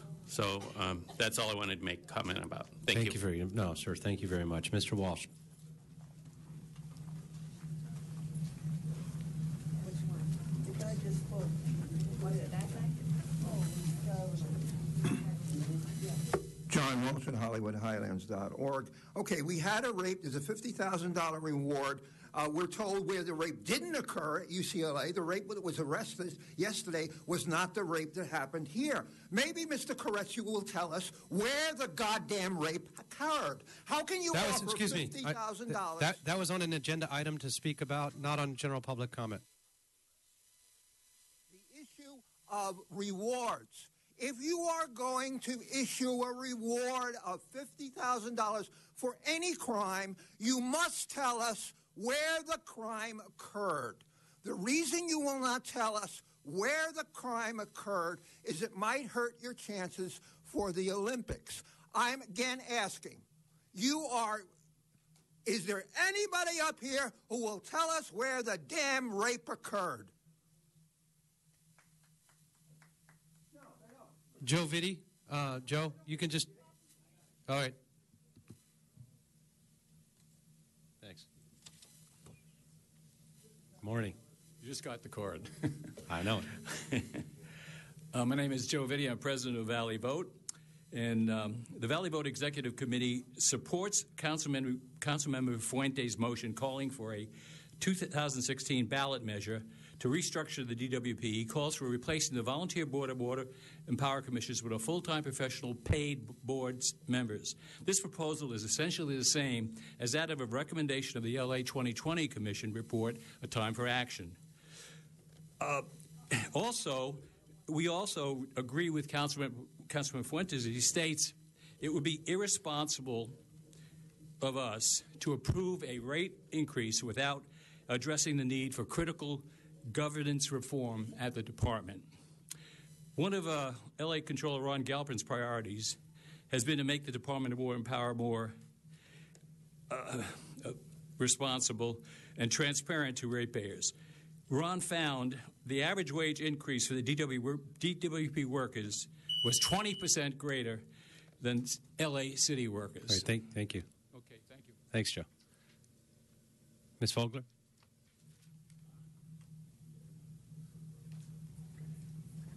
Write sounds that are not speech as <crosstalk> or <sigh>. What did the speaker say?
So um, that's all I wanted to make comment about. Thank, you. very no, sir. Thank you very much, Mr. Walsh. John Wilson, HollywoodHighlands.org. Okay, we had a rape. There's a $50,000 reward. Uh, we're told where the rape didn't occur at UCLA. The rape that was arrested yesterday was not the rape that happened here. Maybe Mr. Koretz will tell us where the goddamn rape occurred. How can you That was, offer excuse $50,000? That, that was on an agenda item to speak about, not on general public comment. The issue of rewards. If you are going to issue a reward of $50,000 for any crime, you must tell us where the crime occurred. The reason you will not tell us where the crime occurred is it might hurt your chances for the Olympics. I'm again asking, you are is there anybody up here who will tell us where the damn rape occurred? Joe Vitti, uh, Joe, you can just. All right. Thanks. Morning. You just got the card. I know <laughs> uh, my name is Joe Vitti. I'm president of Valley Vote. And um, the Valley Vote Executive Committee supports Councilmember, Councilmember Fuentes' motion calling for a 2016 ballot measure to restructure the DWP. He calls for replacing the volunteer board of water and power commissioners with a full-time professional paid board members. This proposal is essentially the same as that of a recommendation of the LA 2020 Commission report, A Time for Action. Uh, <clears throat> also, we also agree with Councilman, Councilman Fuentes. He states it would be irresponsible of us to approve a rate increase without addressing the need for critical governance reform at the department. One of uh, LA Controller Ron Galperin's priorities has been to make the Department of Water and Power more uh, uh, responsible and transparent to ratepayers. Ron found the average wage increase for the DW, DWP workers was 20% greater than LA city workers. All right, thank, thank you. Okay, thank you. Thanks, Joe. Ms. Fogler?